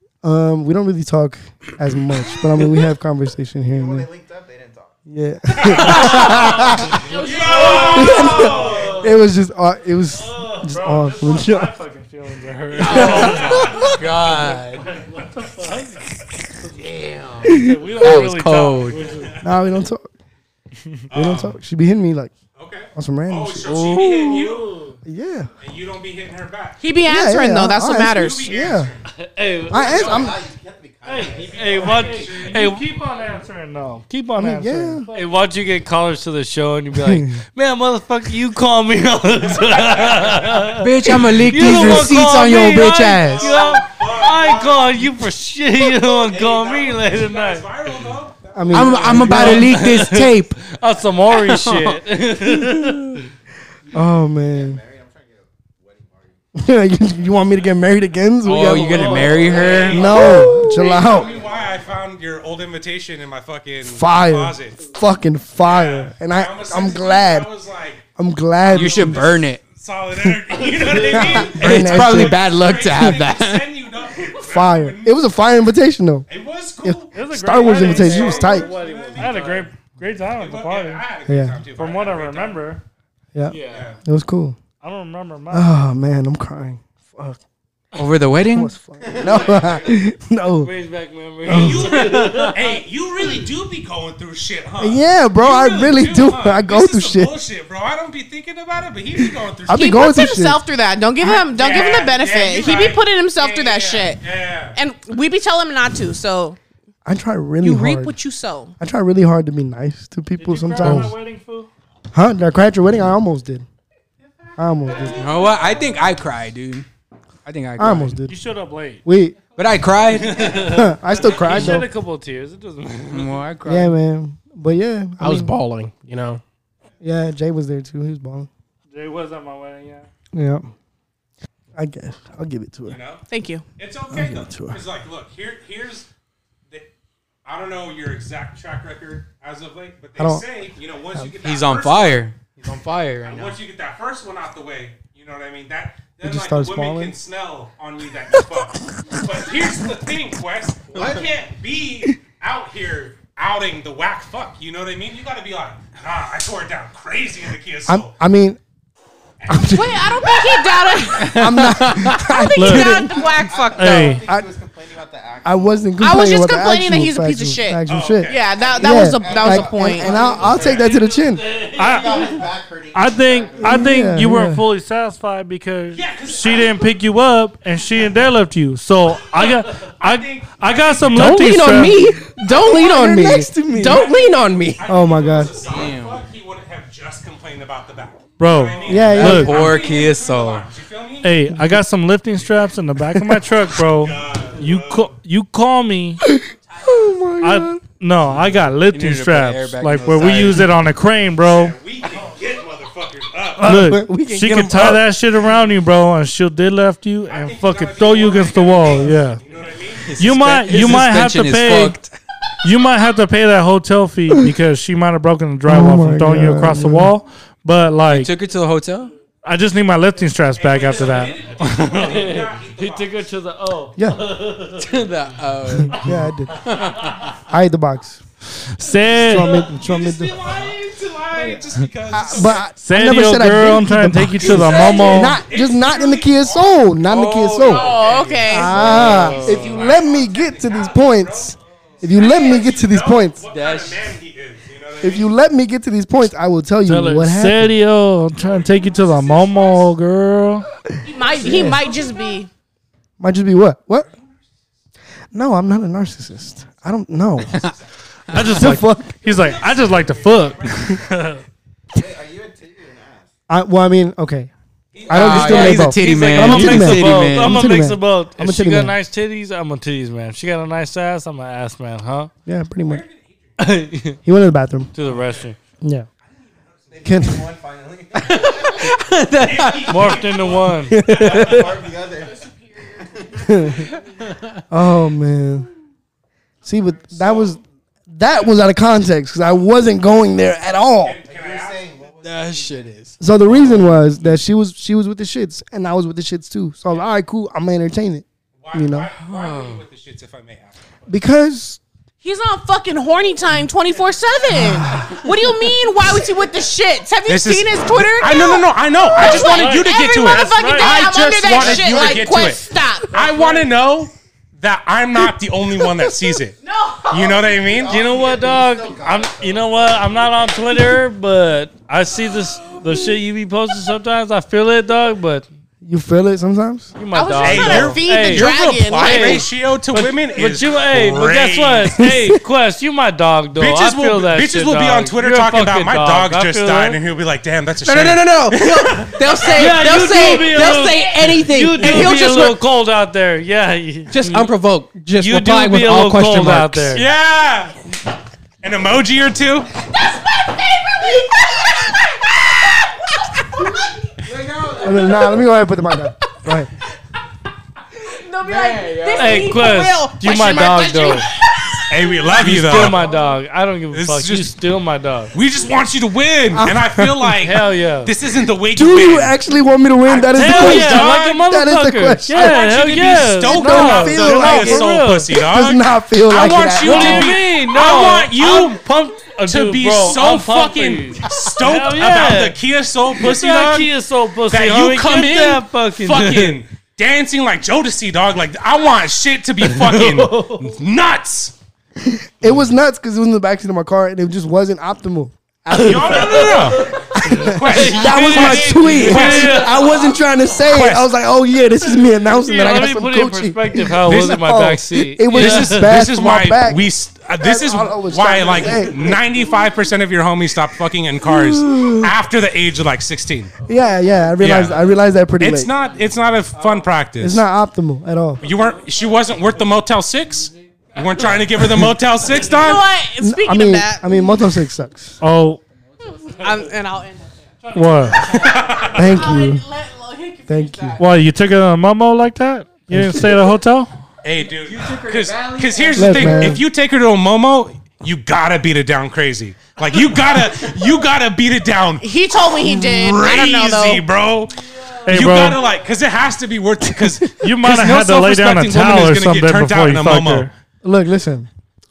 Um, we don't really talk as much, but I mean, we have conversation here and there. linked up, they didn't talk. Yeah. it was just aw- it was just awful. My fucking feelings are hurt. Oh, God. we don't That was really cold. talk. We just- Nah, we don't talk. We don't talk. She be hitting me like Okay. on some random Oh, shit. so she be hitting you, Yeah. and you don't be hitting her back. he be Yeah, answering yeah, though. That's I- what I- matters. Yeah. Hey, I asked, I'm hey, hey, what? Hey, You keep on answering though. Keep on mean, answering. Hey, why don't you get callers to the show and you be like, man, motherfucker, you call me all the time. bitch, I'ma lick You the one call me, I- You ass. know, I ain't calling you for shit. You don't want to call me late at That's night. viral though. That- I mean about to leak this tape. On some Ori shit. Oh man. you, you want me to get married again? So we Oh, got- you gonna marry her? No, chill Tell me out. why I found your old invitation in my fucking Fire. closet. Fucking fire. And I almost I'm sent it to you. glad. I was like, I'm glad. You should burn it. solid energy. You know what I mean? Burn It's that probably shit. bad luck to have Crazy that. send you, though. fire. It was a fire invitation though. It was cool. It was a Star great Wars wedding. invitation. It was tight. You know what I I mean? had a great, great time at the But, party. yeah, I had a good Yeah. time too. From what I remember, Yeah. Yeah. It was cool. I don't remember much. Oh man, I'm crying. Fuck. Over the wedding? was fun. No, no. Brings back memories. You really, hey, you really do be going through shit, huh? Yeah, bro, You I really do. huh? I go This is through some shit. Bullshit, bro. I don't be thinking about it, but he be going through. I be He shit. going puts through shit. himself through that. Don't give him. Don't give him Yeah, the yeah, benefit. you he right. be putting himself Yeah, through that yeah, shit, Yeah. and we be telling him not to. So I try really You hard. reap what you sow. I try really hard to be nice to people sometimes. wedding fool? Huh? Did I cry at your wedding? I almost did. I almost did. You know what? I think I cried, dude. I think I cried. I almost You did. showed up late. Wait, But I cried. I still I cried shed though. a couple of tears. It doesn't matter. well, I cried. Yeah, man. But yeah, I was mean, bawling, you know. Yeah, Jay was there too. He was balling. It was at my wedding, yeah. Yeah. I guess I'll give it to her. Thank you. It's okay though. to her. It's like, look, here, here's the. I don't know your exact track record as of late, but I they don't- say you know once you get that He's on first fire. He's on fire one- right and now. once you get that first one out the way, you know what I mean. That then just like the women starts smiling. can smell on you that you fuck. but here's the thing, Quest. You can't be out here outing the whack fuck. You know what I mean? You got to be like, nah, I tore it down crazy in the Kia I'm, Soul. I mean, Wait, I don't think he doubted. I'm not. I don't think he doubted the whack fuck though. Hey, I think he was complaining about the act. I wasn't. I Complaining was just about the complaining that actual he's a piece of factual- shit. Actual Oh, shit. okay. Yeah, that that was a Yeah, that was like, a point. And, and I'll, I'll take that to the chin. got I, his back hurting. I think I think Yeah, you weren't yeah. fully satisfied because Yeah, 'cause she I- didn't pick you up and she and they left you. So I got I think- I got some Don't lefties. lean on fam. me. Don't lean on You're me. next to me. Don't lean on me. I Oh think my if it was God. a solid Fuck, he wouldn't have just complained about the back. bro. Yeah, yeah. Look, Poor Kia Soul. You feel me? Hey, I got some lifting straps in the back of my truck, bro. You call you call me. Oh I no, I got You need to lifting put an straps airbag like in where those we tires. use it on a crane, bro. We can get motherfuckers up. Look, Uh, we can she get can 'em tie up. that shit around you, bro, and she'll did left you and think you fucking gotta be throw you more against the wall. Yeah, You know what I mean? you might you might have to pay Fucked. you might have to pay that hotel fee because she might have broken the drywall Oh my from throwing you God, across the yeah. wall. But like, Took her to the hotel. I just need my lifting straps back after that. he took her to the O. Yeah, the, uh, yeah, I did. I ate the box. Said, Trump, Trump, lying to lie just because. but I, I said never yo, said girl, I I'm did trying to take you to the momo. Not just not in the kid's soul. Not in the kid's soul. Oh, okay. Ah, if you let me get to these points, if you let me get to these points, what That's- kind of man he is, you know what I mean? if you let me get to these points, I will tell you Tell her, what happened. Serio, I'm trying to take you to the Momo, girl. He might he might just be. Might just be what? What? No, I'm not a narcissist. I don't know. I just like, fuck? he's like, I just like to fuck. Are you a titty or an ass? I, well, I mean, okay. I don't Ah, yeah, discriminate he's a both. titty man. I'm a He's titty man. I'm I'm a a titty mix man. of both. I'm If a she titty got man. nice titties, I'm a titties man. If she got a nice ass, I'm an ass man, huh? Yeah, pretty much. to He went to the bathroom. the restroom. Yeah. Can One finally, Morphed into one. or the other. oh man. See, but that was that was out of context because I wasn't going there at all. Can I ask? That shit is. So the reason was that she was she was with the shits and I was with the shits too. So I'm like, all right, cool. I'm gonna entertain it Why, You know. why, why Oh. were you with the shits if I may ask? because He's on fucking horny time 24 7. What do you mean? Why was he with the shits? Have you This is- seen his Twitter? I no no no I know I just wanted you to get to Every it. motherfucking day, I I'm under just that wanted shit. you to like, get to Quest, it. stop. I want to know that I'm not the only one that sees it. No. You know what I mean? You know what, dog? I'm. You know what? I'm not on Twitter, but I see this the shit you be posting sometimes. I feel it, dog. But you feel it sometimes. you my I was dog. just trying though. to feed Hey, the Your dragon. reply like- ratio to women But is you, hey, but guess crazy. what? Hey, Quest, you my dog, though. I Bitches feel will, that bitches shit, will be dog. on Twitter You're a talking about fucking my dog, dog, I just feel died, that. and he'll be like, "Damn, that's a No, shame." no, no, no, no. They'll, they'll say, Yeah, you they'll do say, be a they'll little- say anything, You do and be he'll a just little re- cold out there. Yeah. you- Just unprovoked. Just you reply do with be a all little question cold marks. out there. Yeah, an emoji or two. Nah, let me go ahead and put the mic down. Go ahead. They'll be like, this Hey, is for real. Quest, you my Question mark, dog, question though. mark. Hey, we love you Still though. my dog. I don't give a This fuck. is You just- still my dog. We just want you to win, and I feel like Hell yeah. this isn't the way to Do win. you actually want me to win? That is the Hell question. yeah, like a dog. That is the motherfucker. question. Yeah, I I hell want you to yeah. be stoked No, on I the feel like like it. soul pussy, Does dog. not feel I like want it you at to all. be- mean? No, I want you I'm pumped uh, To dude, be bro, so I'm pumped fucking for you. stoked Hell yeah. about the Kia Soul pussy, That dog. kid is so pussy. that homie. you come Get in that fucking, fucking, dancing like Jodeci, dog. Like I want shit to be fucking nuts. It was nuts because it was in the backseat of my car and it just wasn't optimal. No, no, no, no. Quest, That was my tweet. I wasn't trying to say it. I was like, oh yeah, this is me announcing Yeah, that I let got me some put it in Gucci. perspective how it was in my No, back seat. It was Yeah. just bad this is for my why back. we. s- Uh, this That's is all I was why trying to say. like ninety five percent of your homies stop fucking in cars after the age of like sixteen. Yeah, yeah. I realized. Yeah. I realized that pretty It's late. not. It's not a fun practice. It's not optimal at all. You weren't. She wasn't worth the Motel Six. You weren't trying to give her the Motel Six, You know dog. what? Speaking I mean, of that, I mean, Moto Six sucks. Oh, I'm, and I'll end. it. what? Thank I'll you. let- let- let him finish Thank you. that. Why you took it on a mumbo like that? You didn't stay at a hotel? Hey, dude. Because here's the Look, thing: man. if you take her to a Momo, you gotta beat it down crazy. Like you gotta, you gotta beat it down He told me he did. I don't know crazy, though. bro. Hey, you bro, gotta like, because it has to be worth. Because you might have had to lay down a towel or something before you fucked her. Look, listen.